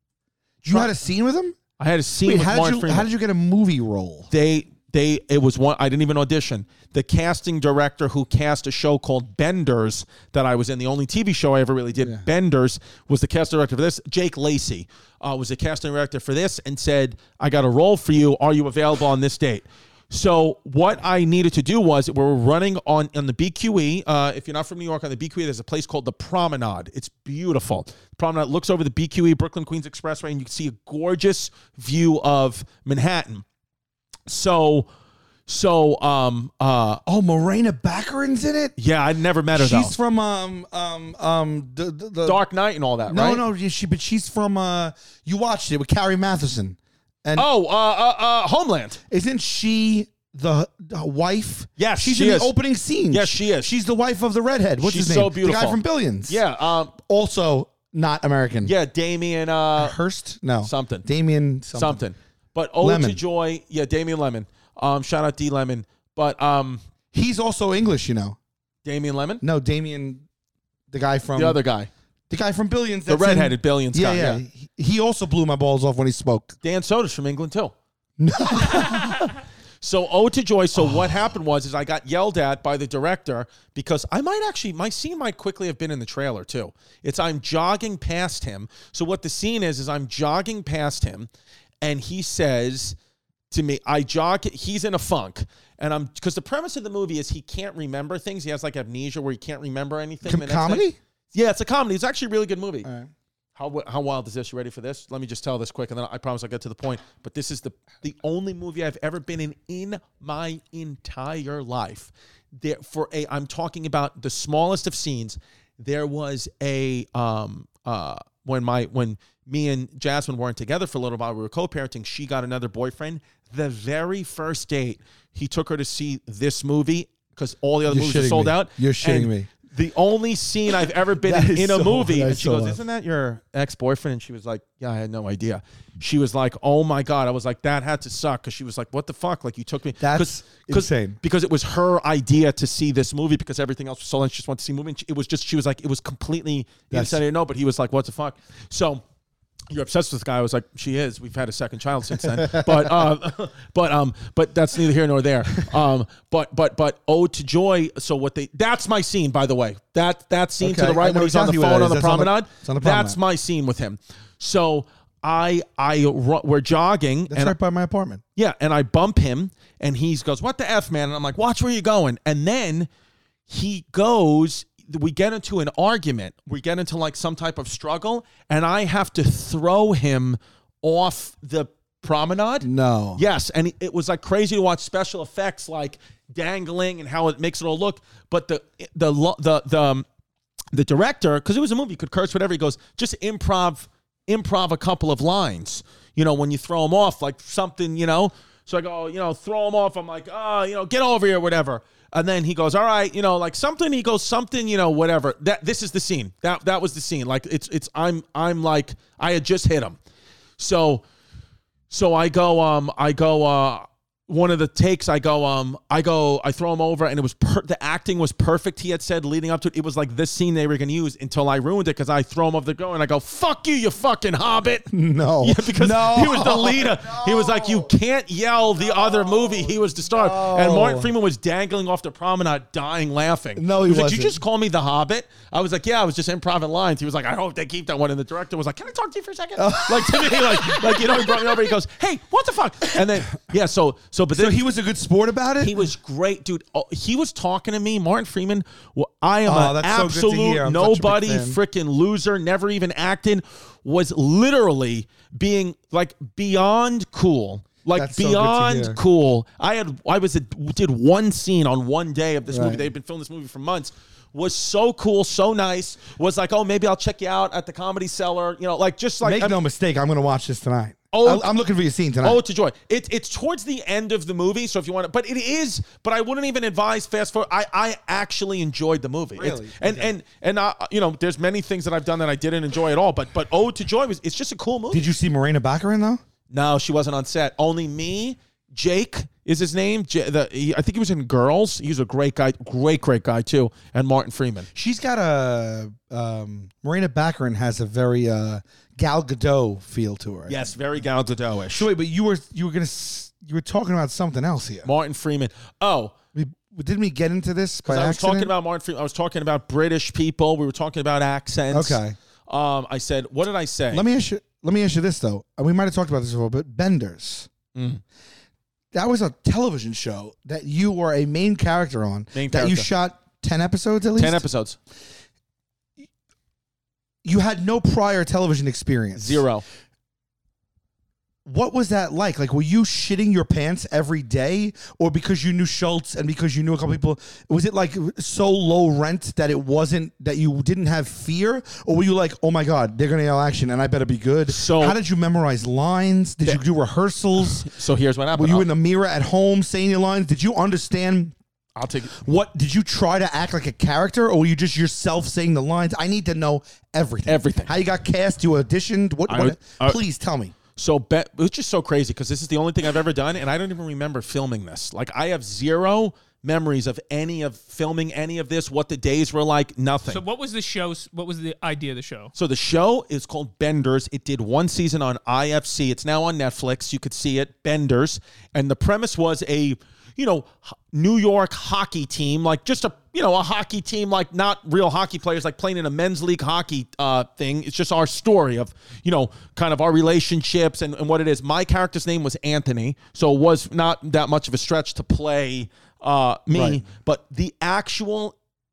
You had a scene with him. I had a scene Wait, with how Martin did you? Freeman. How did you get a movie role? they they it was one I didn't even audition. The casting director who cast a show called Benders that I was in, the only TV show I ever really did, Benders, was the casting director for this. Jake Lacey uh, was the casting director for this and said, I got a role for you. Are you available on this date? So what I needed to do was we are running on on the BQE. Uh, if you're not from New York, on the BQE, there's a place called the Promenade. It's beautiful. The Promenade looks over the BQE, Brooklyn Queens Expressway, and you can see a gorgeous view of Manhattan. So, so, um, uh, Oh, Morena Baccarin's in it. yeah, I never met her She's though. from um um um the, the, the Dark Knight and all that, No, right? no, yeah, she but she's from uh you watched it with Carrie Matheson. And Oh, uh, uh, uh, Homeland. isn't she the, the wife? Yes, she's she in is. the opening scene. Yes, she is. She's the wife of the redhead. What's She's his name? so beautiful. The guy from Billions. Yeah, um, Also not American. yeah, Damien, uh, Hurst? No. Something. Damien something. something. But Ode to Lemon. Joy, yeah, Damien Lemon. Um, shout out D Lemon, but um, He's also English, you know. Damien Lemon, No, Damien the guy from the other guy, the guy from Billions the that's in- redheaded Billions Yeah, guy. yeah. He- He also blew my balls off when he spoke. Dan Soder's from England too. so ode to joy. So what happened was is I got yelled at by the director because I might actually my scene might quickly have been in the trailer too. It's I'm jogging past him. So what the scene is is I'm jogging past him, and he says to me, I jog. He's in a funk, and I'm because the premise of the movie is he can't remember things. He has like amnesia where he can't remember anything. the next day. Comedy? Yeah, it's a comedy. It's actually a really good movie. How, wi- how wild is this? You ready for this? Let me just tell this quick, and then I promise I'll get to the point. But this is the the only movie I've ever been in in my entire life. There for a I'm talking about the smallest of scenes. There was a um uh when my when me and Jasmine weren't together for a little while, we were co-parenting. She got another boyfriend. The very first date, he took her to see this movie because all the other You're movies are shitting sold me. out. You're shitting And me. the only scene I've ever been That in, is in a so- movie. that And is she so goes, wild. Isn't that your ex boyfriend? And she was like, Yeah, I had no idea. She was like, Oh my God. I was like, That had to suck. Cause she was like, What the fuck? Like, you took me. That's insane. Because it was her idea to see this movie because everything else was so and she just wanted to see a movie. And she- it was just, she was like, It was completely insane. I didn't know, but he was like, What the fuck? So. You're obsessed with this guy. I was like, she is. We've had a second child since then, but um, but um, but that's neither here nor there. Um, but but but ode to joy. So what they? That's my scene, by the way. That that scene to the Okay, I right know when he's on the exactly what phone that on is. the That's on the- promenade. it's on the That's promenade. my scene with him. So I I ru- we're jogging That's and right by my apartment. yeah, and I bump him, and he goes, "What the f, man?" And I'm like, "Watch where you're going." And then he goes. We get into an argument. We get into like some type of struggle, and I have to throw him off the promenade. No. Yes, and it was like crazy to watch special effects like dangling and how it makes it all look. But the the lo- the the um, the director, because it was a movie, you could curse whatever. He goes, just improv, improv a couple of lines. You know, when you throw him off, like something, you know. So I go, you know, throw him off. I'm like, oh, you know, get over here, whatever. And then he goes, all right, you know, like something. He goes, something, you know, whatever. That this is the scene. That that was the scene. Like it's it's I'm I'm like I had just hit him. So so I go, um, I go, uh, one of the takes, I go, um, I go, I throw him over, and it was per- the acting was perfect. He had said leading up to it, it was like this scene they were gonna use until I ruined it because I throw him off the go and I go, "Fuck you, you fucking hobbit!" No. Yeah, because no. he was the leader. He was like, "You can't yell the other movie." He was the star, and Martin Freeman was dangling off the promenade, dying laughing. No, he was like, "Did you wasn't. just call me the Hobbit?" I was like, "Yeah, I was just improvising lines." He was like, "I hope they keep that one." And the director was like, "Can I talk to you for a second? Oh. Like to me, like, like you know, he brought me over. He goes, "Hey, what the fuck?" And then yeah, so so, but then So he was a good sport about it? he was great, dude. Oh, he was talking to me, Martin Freeman. Well, I am Oh, an that's so good to absolute hear. I'm such a big nobody, fan. freaking loser, never even acting. Was literally being like beyond cool, like That's so good to beyond hear. cool. I had I was did one scene on one day of this movie. They've been filming this movie for months. Was so cool, so nice. Was like, oh, maybe I'll check you out at the Comedy Cellar. You know, like just like Make I mean, no mistake, I'm going to watch this tonight. Oh. Oh, I'm looking for your scene tonight. Oh, to joy. It, it's towards the end of the movie, so if you want to, but it is. But I wouldn't even advise fast forward. I, I actually enjoyed the movie. It's- Really? and and and uh, you know, there's many things that I've done that I didn't enjoy at all. But but Ode to Joy was it's just a cool movie. Did you see Morena Baccarin, though? no, she wasn't on set. Only me. Jake is his name. J- the, he, I think he was in Girls. He was a great guy, great great guy too. And Martin Freeman. She's got a um, Marina Baccarin has a very uh, Gal Gadot feel to her. Yes, very Gal Gadot-ish. So wait, but you were you were gonna s- you were talking about something else here. Martin Freeman. Oh, We, didn't we get into this by Because I was accident? talking about Martin Freeman. I was talking about British people. We were talking about accents. Okay. Um, I said, what did I say? let me ask you. Let me ask you this though. Uh, We might have talked about this before, but Benders. That was a television show that you were a main character on. Main That you character. shot ten episodes at least. Ten episodes. You had no prior television experience. Zero. What was that like? Like, were you shitting your pants every day, or because you knew Schultz and because you knew a couple people? Was it like so low rent that it wasn't that you didn't have fear, or were you like, oh my god, they're gonna yell action and I better be good? So- how did you memorize lines? Did you do rehearsals? So here's what Were happened. you I'll, in the mirror at home saying your lines? Did you understand I'll take it. what? Did you try to act like a character, or were you just yourself saying the lines? I need to know everything. Everything. How you got cast? You auditioned? What? I uh, what would- I- please tell me. So bet it's just so crazy because this is the only thing I've ever done, and I don't even remember filming this. Like I have zero memories of any of filming any of this. What the days were like, nothing. So what was the show? What was the idea of the show? So the show is called Benders. It did one season on IFC. It's now on Netflix. You could see it, Benders. And the premise was a, you know, h- New York hockey team, like just a, you know, a hockey team, like not real hockey players, like playing in a men's league hockey uh, thing. It's just our story of, you know, kind of our relationships and, and what it is. My character's name was Anthony, so it was not that much of a stretch to play uh, me, but the actual